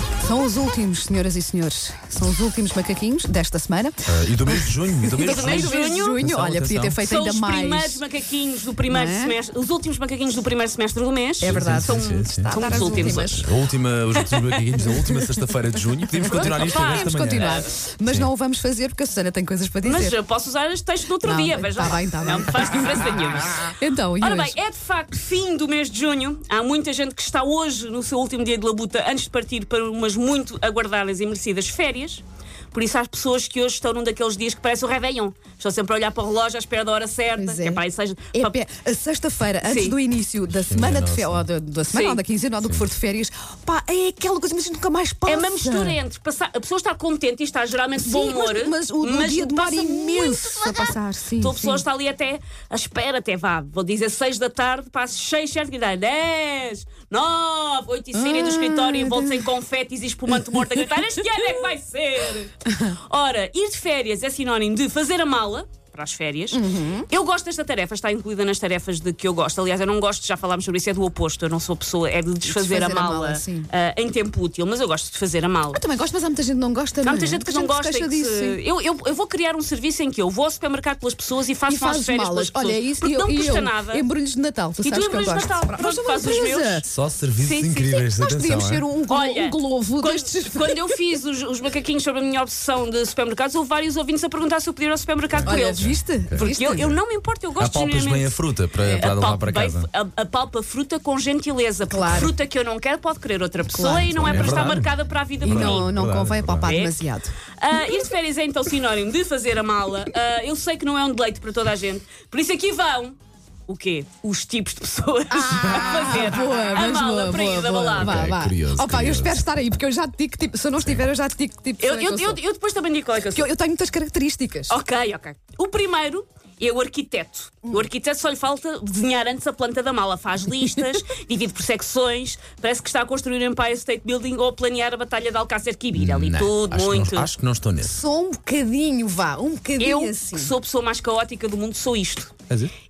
São os últimos, senhoras e senhores. São os últimos macaquinhos desta semana. Ah, e do mês de junho. E do mês de Mês junho. de junho. Atenção, Olha, podia ter atenção. feito São ainda os primeiros mais. macaquinhos do primeiro Não é? semestre, os últimos macaquinhos do primeiro semestre do mês. É um verdade. Sim, sim, sim, sim. São São os últimos hoje. A última, os últimos macaquinhos da última sexta-feira de junho. Podíamos continuar isto Vamos esta Vamos manhã. continuar. Mas Sim. não o vamos fazer porque a Susana tem coisas para Mas dizer. eu posso usar este texto no outro Não, dia, tá veja. lá. bem, tá bem. Não me faz diferença nenhuma. Então, e Ah. Ora hoje? bem, é de facto fim do mês de junho. Há muita gente que está hoje no seu último dia de labuta antes de partir para umas muito aguardadas e merecidas férias. Por isso, há pessoas que hoje estão num daqueles dias que parece o Réveillon. Estão sempre a olhar para o relógio à espera da hora certa. Pois é. Que é para aí seja. É para- pé. A sexta-feira, antes Sim. do início da semana de férias, é nossa. ou da, da semana Sim. ou da quinzena, ou do que for de férias, pá, é aquela coisa, mas isso nunca mais passa. É uma mistura entre passar, a pessoa está contente e está geralmente de bom Sim, humor, mas, mas o, o dia demora passa muito imenso a devagar. passar. Sim, Então a sim. pessoa está ali até à espera, até vá, vou dizer 6 da tarde, passo 6, 7, gritar 10, 9, 8 e saírem Ah, do escritório e volto sem confetes e espumante morto a gritar: Este ano é que vai ser! Ora, ir de férias é sinónimo de fazer a mala. Para as férias. Uhum. Eu gosto desta tarefa, está incluída nas tarefas de que eu gosto. Aliás, eu não gosto, já falámos sobre isso, é do oposto. Eu não sou a pessoa, é de desfazer, a Desfazer a mala, mala, sim. ah, em tempo útil, mas eu gosto de fazer a mala. Eu também gosto, mas há muita gente que não gosta. Há não muita é? gente que não se gosta e queixa que disso. se- eu, eu, eu vou criar um serviço em que eu vou ao supermercado pelas pessoas e faço E faz malas férias malas. pelas pessoas. Olha, é isso Porque e eu, não e custa eu, nada. Embrulhos de Natal, tu E tu sabes que eu embrulhos gosto. de Natal, Nós pronto, somos faz os empresa. meus. Só serviços Sim, sim, sim. incríveis. Nós podíamos atenção, ser um, glo- Olha, um globo quando, destes. quando eu fiz os, os macaquinhos sobre a minha obsessão de supermercados, houve vários ouvintes a perguntar se eu podia ir ao supermercado por Olha, eles. viste? Porque Viste? eu, eu não me importo, eu é? gosto Apalpas genuinamente. bem a fruta para, para levar Apalpa para bem- casa. a- apalpa fruta com gentileza, porque Claro. fruta que eu não quero pode querer outra pessoa Claro. e não é, É para estar verdade. marcada para a vida E para mim. não, não Verdade, convém verdade. palpar É. demasiado. Ah, ir de férias é então sinónimo de fazer a mala. Ah, eu sei que não é um deleite para toda a gente, por isso aqui vão. O quê? Os tipos de pessoas a fazer Ah, Boa, a mas mala boa, para boa, ir da boa. balada. Vá, Ok, vá. curioso, Opa, eu curioso. espero estar aí, porque eu já te digo, tipo, se eu não estiver, eu já te digo que tipo. Eu, sei que eu, eu, sou. eu depois também digo qual é que eu sou. eu, eu tenho muitas características. Ok, ok. O primeiro é o arquiteto. Hum. O arquiteto só lhe falta desenhar antes a planta da mala. Faz listas, divide por secções, parece que está a construir o Empire State Building ou a planear a Batalha de Alcácer Quibir. Ali Não, tudo, acho que não- muito. acho que não estou nesse. Sou um bocadinho, vá, um bocadinho eu, assim. que sou a pessoa mais caótica do mundo, sou isto. Quer dizer,